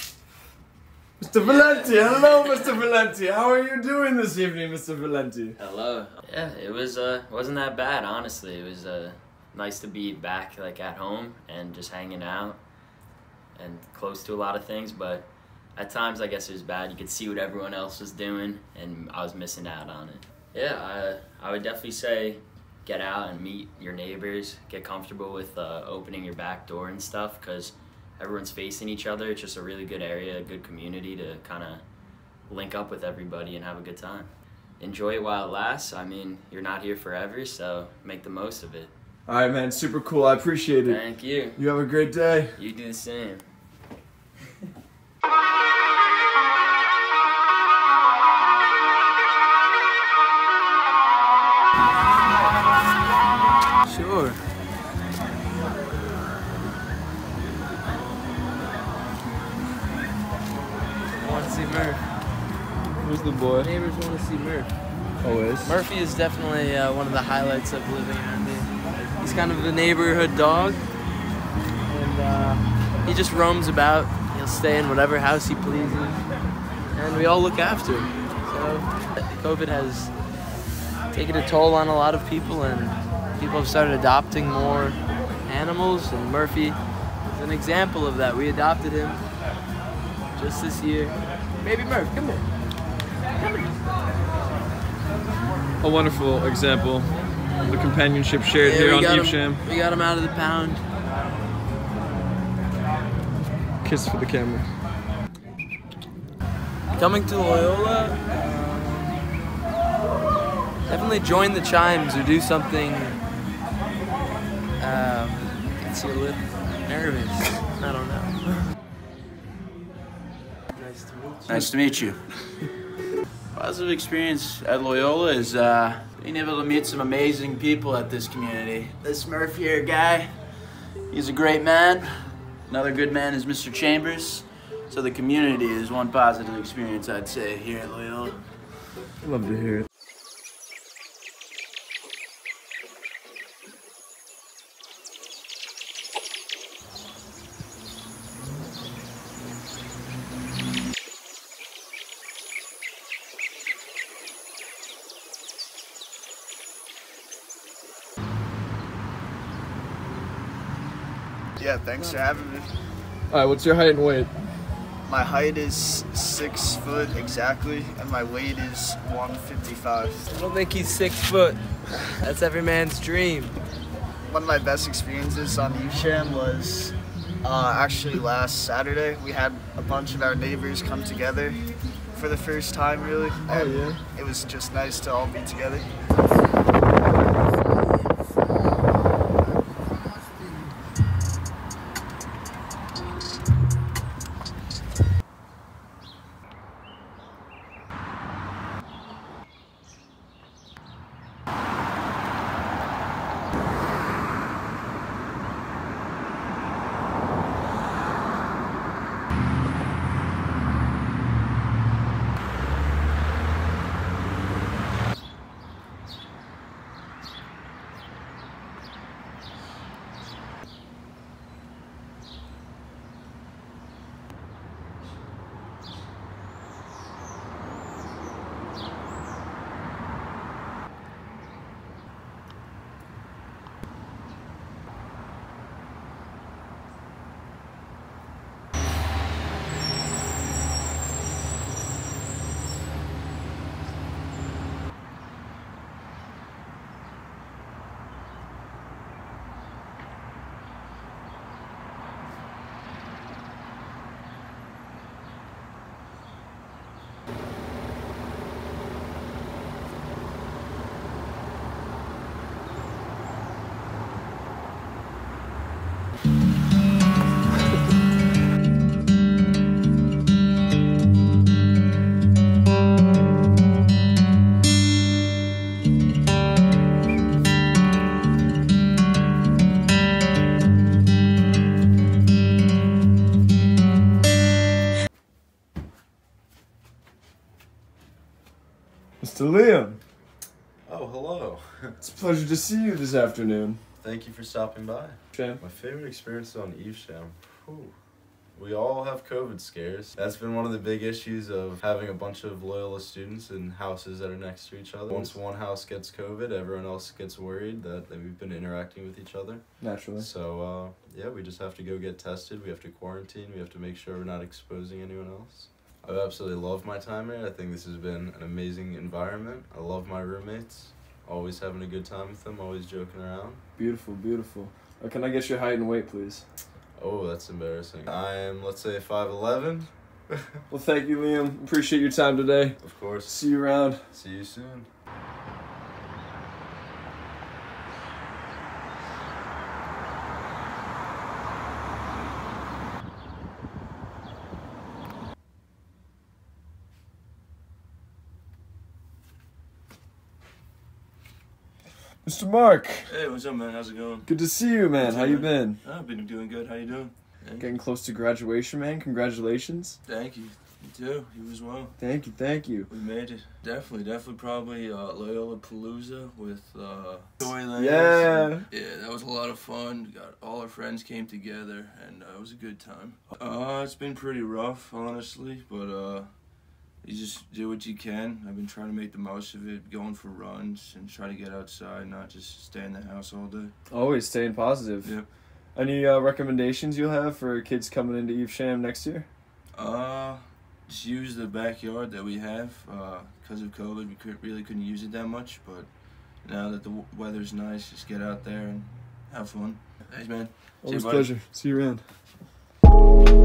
Mr. Valenti, hello, Mr. Valenti. How are you doing this evening, Mr. Valenti? Hello. Yeah, it was uh wasn't that bad honestly. It was uh nice to be back like at home and just hanging out and close to a lot of things, but at times I guess it was bad. You could see what everyone else was doing and I was missing out on it. Yeah, I I would definitely say get out and meet your neighbors, get comfortable with uh, opening your back door and stuff cuz everyone's facing each other. It's just a really good area, a good community to kind of link up with everybody and have a good time. Enjoy it while it lasts. I mean, you're not here forever, so make the most of it. All right, man, super cool. I appreciate it. Thank you. You have a great day. You do the same. see Murph. Who's the boy? Neighbors want to see Murph. Always. Murphy is definitely uh, one of the highlights of living here. He's kind of the neighborhood dog, and uh, he just roams about. He'll stay in whatever house he pleases, and we all look after him. So, COVID has taken a toll on a lot of people, and people have started adopting more animals, and Murphy is an example of that. We adopted him just this year. Baby Murph, come here. Come here. A wonderful example of the companionship shared Yeah, here on got Evesham. We got him out of the pound. Kiss for the camera. Coming to Loyola, definitely join the chimes or do something. Um, gets you a little nervous. I don't know. nice to meet you. Nice to meet you. Positive experience at Loyola is uh, being able to meet some amazing people at this community. This Murph here guy, he's a great man. Another good man is Mr. Chambers. So the community is one positive experience I'd say here at Loyola. Love to hear it. Yeah, thanks for having me. All right, what's your height and weight? My height is six foot exactly, and my weight is 155. I don't think he's six foot. That's every man's dream. One of my best experiences on Evesham was uh, actually last Saturday. We had a bunch of our neighbors come together for the first time, really. and yeah. It was just nice to all be together. Mr. Liam, Oh, hello. it's a pleasure to see you this afternoon. Thank you for stopping by. Sham. My favorite experience on Evesham. Whew. We all have COVID scares. That's been one of the big issues of having a bunch of Loyola students in houses that are next to each other. Once one house gets COVID, everyone else gets worried that that we've been interacting with each other. Naturally. So, uh, yeah, we just have to go get tested. We have to quarantine. We have to make sure we're not exposing anyone else. I absolutely love my time here. I think this has been an amazing environment. I love my roommates. Always having a good time with them, always joking around. Beautiful, beautiful. Uh, can I get your height and weight, please? Oh, that's embarrassing. I am, let's say, 5'11. Well, thank you, Liam. Appreciate your time today. of course. See you around. See you soon. Mr. Mark, Hey, what's up, man? How's it going? good to see you, man. How you been? I've been doing good. How you doing? Getting close to graduation, man. Congratulations. Thank you. You too. You as well. Thank you, thank you. We made it. Definitely, definitely, probably uh, Loyola Palooza with uh, Toyland. Yeah. Yeah, that was a lot of fun. Got all our friends came together, and uh, it was a good time. Uh, it's been pretty rough, honestly, but uh, you just do what you can. I've been trying to make the most of it, going for runs and try to get outside, not just stay in the house all day. Always staying positive. Yep. Any uh, recommendations you'll have for kids coming into Evesham next year? Uh, just use the backyard that we have. Uh, because of COVID, we could, really couldn't use it that much. But now that the w- weather's nice, just get out there and have fun. Thanks, man. See you, Always a buddy. pleasure. See you around.